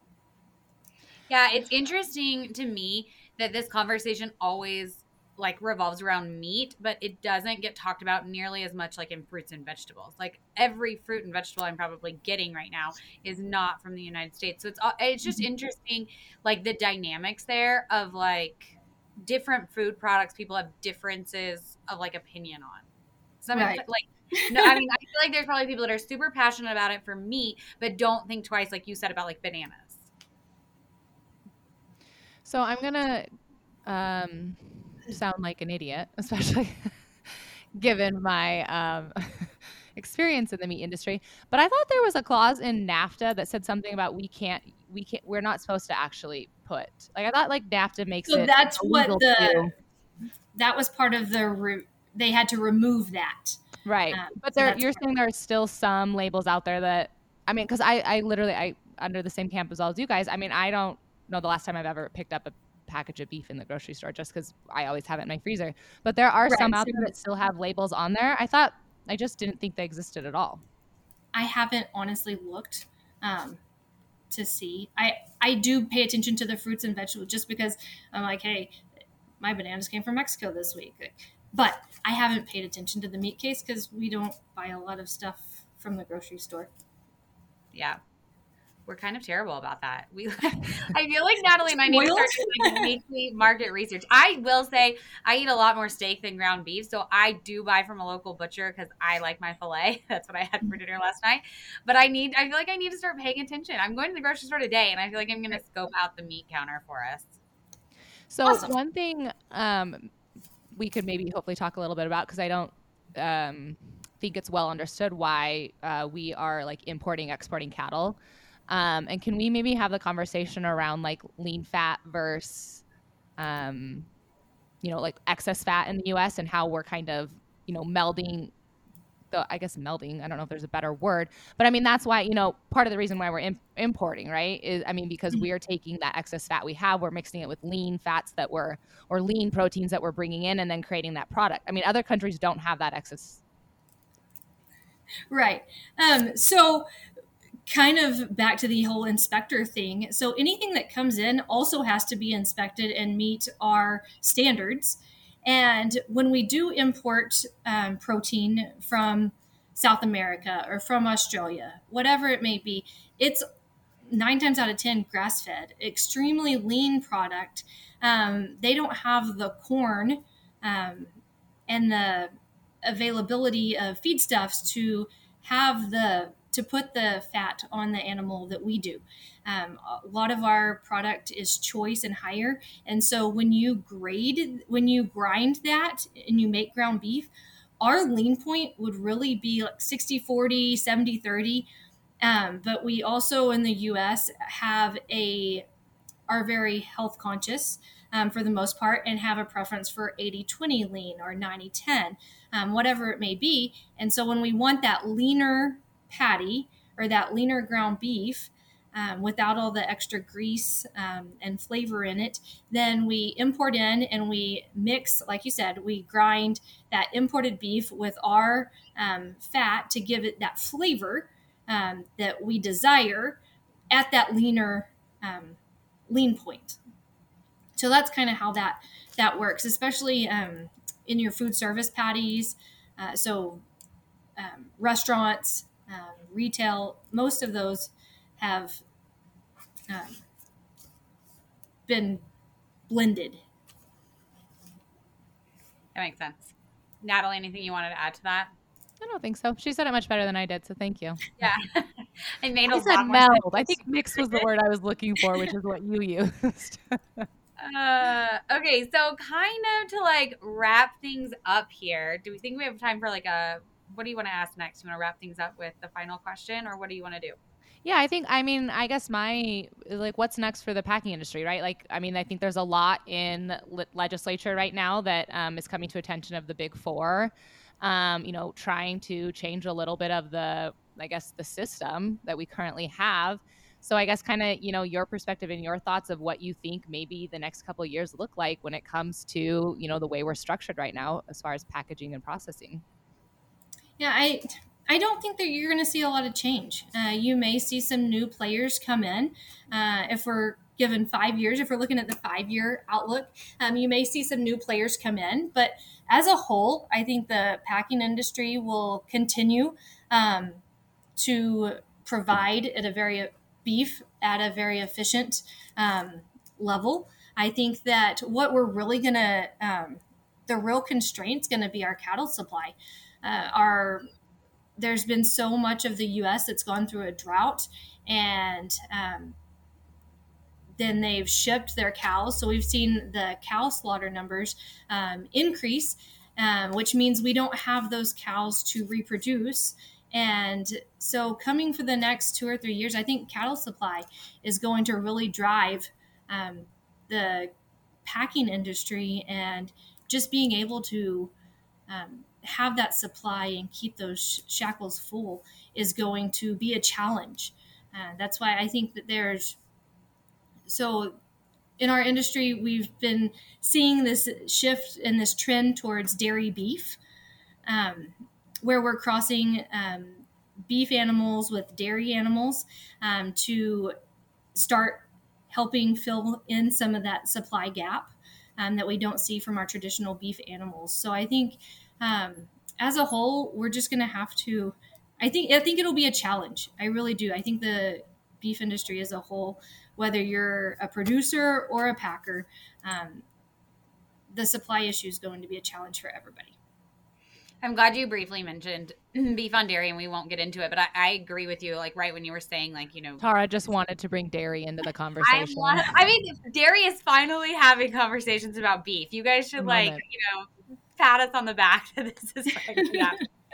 Yeah, it's interesting to me that this conversation always like revolves around meat, but it doesn't get talked about nearly as much like in fruits and vegetables. Like every fruit and vegetable I'm probably getting right now is not from the United States. So it's it's just mm-hmm. interesting like the dynamics there of like different food products people have differences of like opinion on. Some right. like no, I mean I feel like there's probably people that are super passionate about it for meat, but don't think twice like you said about like bananas. So I'm gonna um sound like an idiot, especially given my um, experience in the meat industry. But I thought there was a clause in NAFTA that said something about we can't, we can't, we're not supposed to actually put. Like I thought, like NAFTA makes it. so that's what the that was part of the. Re- they had to remove that. Right, um, but so you're saying there are still some labels out there that I mean, because I, I literally, I under the same camp as all as you guys. I mean, I don't know the last time I've ever picked up a package of beef in the grocery store just because I always have it in my freezer. But there are right. some out there that still have labels on there. I thought I just didn't think they existed at all. I haven't honestly looked um, to see. I I do pay attention to the fruits and vegetables just because I'm like, hey, my bananas came from Mexico this week. But I haven't paid attention to the meat case because we don't buy a lot of stuff from the grocery store. Yeah, we're kind of terrible about that. We, I feel like Natalie and I need to start doing like weekly market research. I will say I eat a lot more steak than ground beef, so I do buy from a local butcher because I like my fillet. That's what I had for dinner last night. But I need, I feel like I need to start paying attention. I'm going to the grocery store today, and I feel like I'm going to scope out the meat counter for us. So awesome. one thing um, we could maybe hopefully talk a little bit about because I don't. Um, think it's well understood why uh, we are like importing exporting cattle um, and can we maybe have the conversation around like lean fat versus, um, you know, like excess fat in the U.S. and how we're kind of, you know, melding the, I guess melding. I don't know if there's a better word, but I mean that's why you know part of the reason why we're imp- importing, right? Is I mean because mm-hmm. we are taking that excess fat we have, we're mixing it with lean fats that we're or lean proteins that we're bringing in, and then creating that product. I mean other countries don't have that excess. Right. Um, so kind of back to the whole inspector thing. So anything that comes in also has to be inspected and meet our standards. And when we do import um, protein from South America or from Australia, whatever it may be, it's nine times out of 10 grass fed, extremely lean product. Um, they don't have the corn um, and the availability of feedstuffs to have the to put the fat on the animal that we do. Um, a lot of our product is choice and higher, and so when you grade, when you grind that and you make ground beef, our lean point would really be like 60 40 70 30 um, but we also in the us have a are very health conscious um, for the most part and have a preference for 80 20 lean or 90 10 um, whatever it may be. And so when we want that leaner patty or that leaner ground beef um, without all the extra grease um, and flavor in it. Then we import in and we mix, like you said, we grind that imported beef with our um, fat to give it that flavor um, that we desire at that leaner um, lean point. So that's kind of how that that works, especially um, in your food service patties. Uh, so restaurants, retail, most of those have um, been blended. That makes sense. Natalie, anything you wanted to add to that? I don't think so. She said it much better than I did, so thank you. Yeah, I made a I said meld. I think mix was the word I was looking for, which is what you used. uh, okay, so kind of to like wrap things up here. Do we think we have time for like a? What do you want to ask next? You want to wrap things up with the final question, or what do you want to do? Yeah, I think I mean I guess my like what's next for the packing industry, right? Like I mean I think there's a lot in le- legislature right now that um, is coming to attention of the big four. Um, you know, trying to change a little bit of the I guess the system that we currently have. So I guess kind of you know your perspective and your thoughts of what you think maybe the next couple years look like when it comes to you know the way we're structured right now as far as packaging and processing. Yeah, I I don't think that you're going to see a lot of change. Uh, you may see some new players come in. Uh, if we're given five years, if we're looking at the five year outlook, um, you may see some new players come in. But as a whole, I think the packing industry will continue um, to provide at a very beef at a very efficient um, level. I think that what we're really going to, um, the real constraint is going to be our cattle supply. Uh, our there's been so much of the U.S. that's gone through a drought, and um, then they've shipped their cows. So we've seen the cow slaughter numbers um, increase, um, which means we don't have those cows to reproduce. And so, coming for the next two or three years, I think cattle supply is going to really drive um, the packing industry and just being able to um, have that supply and keep those shackles full is going to be a challenge. Uh, that's why I think that there's so in our industry we've been seeing this shift and this trend towards dairy beef, um, where we're crossing um, beef animals with dairy animals um, to start helping fill in some of that supply gap um, that we don't see from our traditional beef animals. So I think um, as a whole, we're just going to have to. I think I think it'll be a challenge. I really do. I think the beef industry as a whole, whether you're a producer or a packer, um, the supply issue is going to be a challenge for everybody. I'm glad you briefly mentioned beef on dairy, and we won't get into it. But I, I, agree with you. Like right when you were saying, like you know, Tara just wanted to bring dairy into the conversation. I, I mean, dairy is finally having conversations about beef. You guys should like it. you know pat us on the back that this is